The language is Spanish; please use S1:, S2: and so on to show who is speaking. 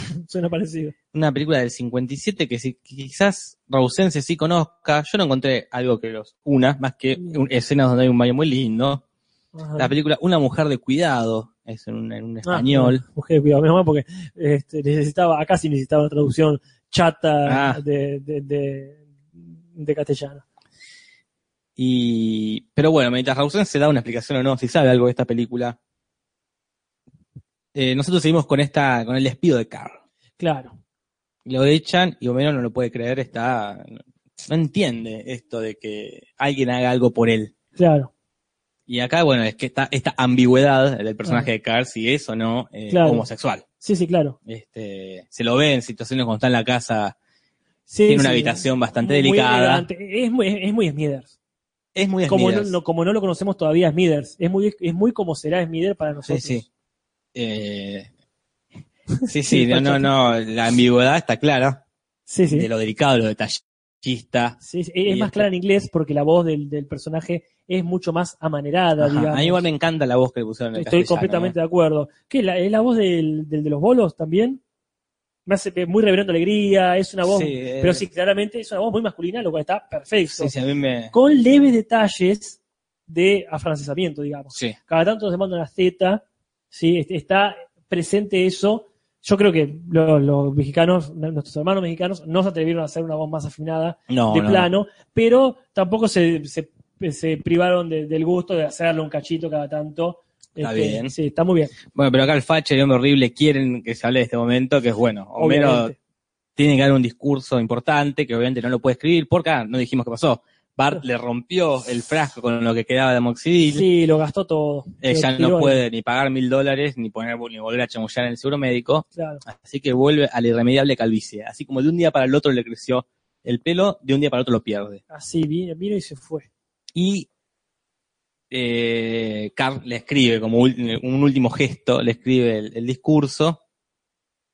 S1: Suena parecido.
S2: una película del 57 que si, quizás Rausense sí conozca. Yo no encontré algo que los una, más que un- escenas donde hay un baño muy lindo.
S1: Ajá.
S2: La película Una mujer de cuidado, es en un, en un
S1: Ah,
S2: español.
S1: bueno, mujer, cuidado, menos mal porque este, necesitaba, acá sí necesitaba una traducción chata
S2: Ah.
S1: de, de, de, de castellano.
S2: Y, pero bueno, mientras Rausen se da una explicación o no, si sabe algo de esta película. Eh, nosotros seguimos con esta, con el despido de Carl.
S1: Claro.
S2: Lo echan y Homero no lo puede creer, está, no entiende esto de que alguien haga algo por él.
S1: Claro,
S2: Y acá, bueno, es que está esta ambigüedad del personaje de Carl, si es o no eh,
S1: Claro.
S2: homosexual.
S1: sí, sí, claro.
S2: Este, se lo ve en situaciones cuando está en la casa,
S1: Sí,
S2: tiene una
S1: sí.
S2: habitación bastante
S1: Muy
S2: delicada.
S1: elegante. Es muy, es muy Smithers.
S2: es muy
S1: Como no,
S2: Smithers.
S1: no- como no lo conocemos todavía, Smithers. Es muy, es muy como será Smithers para nosotros.
S2: Sí, sí. Eh, sí,
S1: Sí,
S2: sí, no, no, no, la ambigüedad está clara,
S1: Sí, sí.
S2: de lo delicado, lo detallista.
S1: Sí, sí, es
S2: Y
S1: más
S2: este-
S1: clara en inglés porque la voz del, del personaje es mucho más amanerada,
S2: Ajá.
S1: digamos.
S2: A mí igual me encanta la voz que le pusieron en el
S1: Estoy
S2: castellano,
S1: completamente
S2: ¿eh?
S1: de acuerdo. ¿Qué? La, ¿Es la voz del, del de los bolos también? me hace eh, muy reverendo alegría, es una voz,
S2: Sí, eh,
S1: pero sí, claramente es una voz muy masculina, lo cual está perfecto.
S2: Sí, sí, a mí me.
S1: Con leves detalles de afrancesamiento, digamos.
S2: Sí.
S1: Cada tanto se manda una Z, ¿sí? Este, está presente eso. Yo creo que lo- los, mexicanos, nuestros hermanos mexicanos, no se atrevieron a hacer una voz más afinada
S2: No,
S1: de
S2: no, no.
S1: plano, pero tampoco se, se- se privaron de- del gusto de hacerle un cachito cada tanto.
S2: Está
S1: Este,
S2: bien.
S1: Sí, está muy bien.
S2: Bueno, pero acá el facha y el hombre horrible quieren que se hable de este momento, que es bueno. Homero
S1: obviamente.
S2: tiene que dar un discurso importante, que obviamente no lo puede escribir, porque acá no dijimos qué pasó. Bart le rompió el frasco con lo que quedaba de Moxidil.
S1: Sí, lo gastó todo. Lo
S2: Ella
S1: tiró
S2: no
S1: ahí,
S2: puede ni pagar mil dólares, ni poner ni volver a chamullar en el seguro médico,
S1: claro.
S2: así que vuelve a la irremediable calvicie. Así como de un día para el otro le creció el pelo, de un día para el otro lo pierde.
S1: Así vino, vino y se fue.
S2: Y eh, Carl le escribe como ul- un último gesto, le escribe el, el discurso